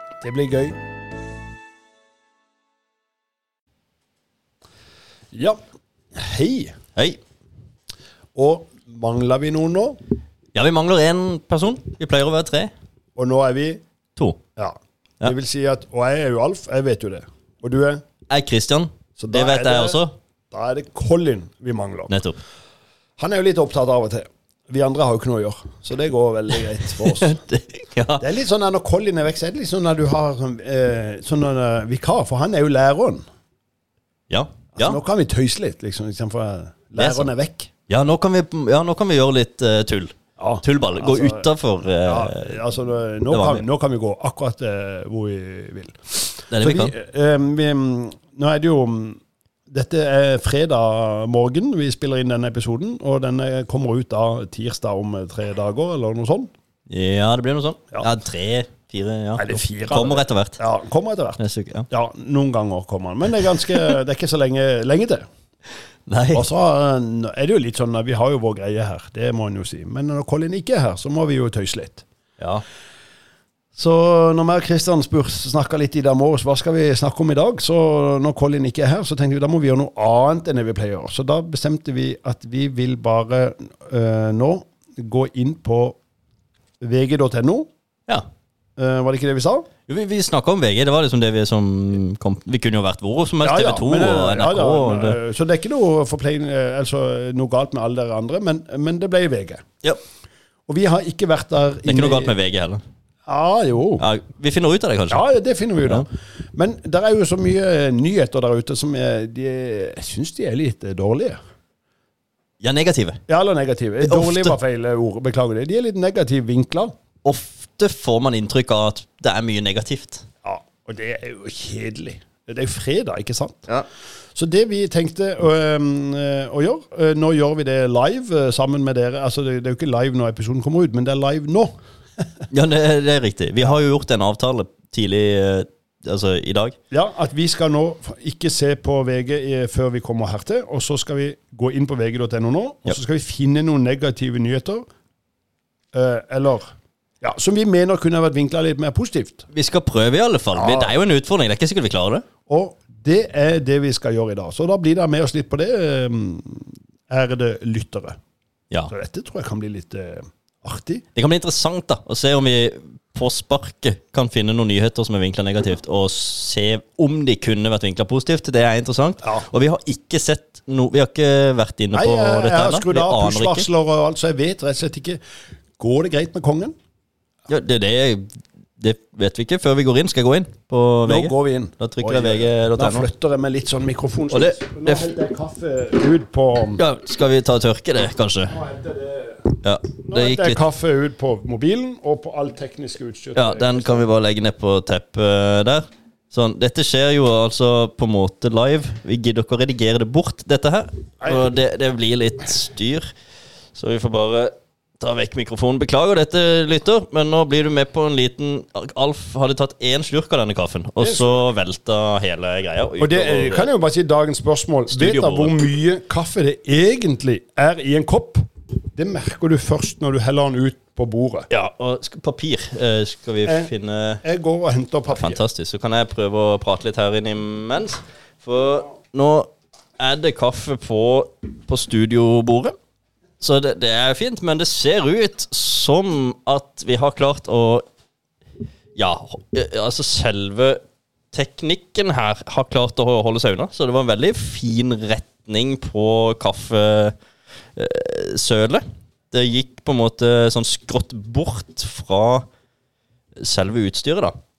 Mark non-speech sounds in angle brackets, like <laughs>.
Det blir gøy. Ja, hei. Hei. Og mangler vi noen nå? Ja, vi mangler én person. Vi pleier å være tre. Og nå er vi To. ja. Ja. Det vil si at Og jeg er jo Alf, jeg vet jo det. Og du er Jeg er Christian. Så da Det er vet det- jeg også. Da er det Colin vi mangler. Nettopp. <laughs> Han er jo litt opptatt av og til. Vi andre har jo ikke noe å gjøre, så det går veldig greit <laughs> for oss. ja. Det er litt sånn at Når Colin er vekk, så er det litt sånn at du har sånn, eh, sånn eh, vikar, for han er jo læreren. Ja. Så Ja. nå kan vi tøyse litt, liksom, istedenfor at Det er sant. læreren er vekk. Ja, nå kan vi, ja, nå kan vi gjøre litt eh, tull. Ja. Tullball. Gå Altså, utafor eh, Ja, altså, nå- nå, det var kan, mye. nå kan vi gå akkurat eh, hvor vi vil. det er Så det vi kan. eh, vi, mm, nå er det jo mm, Dette er fredag morgen vi spiller inn denne episoden, og denne kommer ut da tirsdag om eh, tre dager, eller noe sånt. Ja, det blir noe sånn. Ja. Ja, tre, fire ja. Er det fire? Kommer etter hvert. Ja, Kommer etter hvert. Neste uke, ja. Ja, noen ganger kommer den, men det er, ganske, <laughs> det er ikke så lenge, lenge til. Nei. Og så eh, er det jo litt sånn at vi har jo vår greie her, det må en jo si. Men når Colin ikke er her, så må vi jo tøyse litt. Ja. Så når vi og Kristian snakka litt i dag morges hva skal vi snakke om i dag, så når Colin ikke er her, så tenkte vi da må vi gjøre noe annet enn det vi pleier. å gjøre. Så da bestemte vi at vi vil bare øh, nå gå inn på vg.no. ja. Eh, var det ikke det vi sa? Jo, vi vi snakka om VG. Det var liksom det vi som kom Vi kunne jo vært hvor som helst. TV 2 men, eh, og ja, NRK. ja, og det. eh, så det er ikke noe, forplein, eh, altså, noe galt med alle dere andre, men, men det ble i VG. Ja. Og vi har ikke vært der Det er ikke noe galt med VG heller. Ja, jo. Ja, vi finner ut av det, kanskje. Ja, det finner vi ut av. Men det er jo så mye eh, nyheter der ute som er, de, jeg syns de er litt eh, dårlige. Ja, negative. Ja, eller negative. er ofte- Dårlig var feil eh, ord, beklager det. De er litt negative vinkler. Ofte får man inntrykk av at det er mye negativt. Ja, og det er jo kjedelig. Det er jo fredag, ikke sant? Så det vi tenkte øhm, øh, å gjøre øh, Nå gjør vi det live øh, sammen med dere. Altså, det, det er jo ikke live når episoden kommer ut, men det er live nå. Ja, det, det er riktig. Vi har jo gjort en avtale tidlig eh, Altså i dag. Ja, At vi skal nå f- ikke se på VG i- før vi kommer her til, og så skal vi gå inn på vg.no nå, og Ja. så skal vi finne noen negative nyheter. øh, eller ja, Som vi mener kunne vært vinkla litt mer positivt. Vi skal prøve, i alle fall. Ja. Det er jo en utfordring. Det er ikke sikkert vi klarer det. Og det er det vi skal gjøre i dag. Så da blir dere med oss litt på det, eh, ærede lyttere. Ja. Så dette tror jeg kan bli litt eh, artig. Det kan bli interessant da, å se om vi på sparket kan finne noen nyheter som er vinkla negativt, og se om de kunne vært vinkla positivt. Det er interessant. Ja. Og vi har ikke sett noe Vi har ikke vært inne Nei, på jeg, jeg dette har ennå. Vi skrudd av aner ikke. push-varsler og alt, så jeg vet rett og slett ikke Går det greit med kongen? Ja, det, det, det vet vi ikke før vi går inn. Skal jeg gå inn på Nå VG? går vi inn. Da trykker Oi, jeg VG.no. Da flytter jeg med litt sånn mikrofon. Og det- Nå det- henter jeg kaffe ut på Ja, skal vi ta og tørke det, kanskje? Nå henter det- Ja, nå det gikk henter jeg litt kaffe ut på mobilen og på alt teknisk utstyr. Ja, den kan vi bare legge ned på teppet eh, der. Sånn, Dette skjer jo altså på en måte live. Vi gidder ikke å redigere det bort, dette her. Og det, det blir litt styr. Så vi får bare ta vekk mikrofonen. Beklager dette, lytter, men nå blir du med på en liten Alf hadde tatt én slurk av denne kaffen, og så velta hele greia. Og det eh, kan jeg jo bare si dagens spørsmål. Vet dere hvor mye kaffe det egentlig er i en kopp? Det merker du først når du heller den ut på bordet. Ja, og sk- papir eh, skal vi Eh. finne Jeg går og henter papir. Fantastisk. Så kan jeg prøve å prate litt her inne imens. For nå er det kaffe på, på studiobordet. Så det, det er fint, men det ser ut som at vi har klart å Ja, eh, altså selve teknikken her har klart å holde seg unna. Så det var en veldig fin retning på kaffesølet. Det gikk på en måte sånn skrått bort fra selve utstyret, da.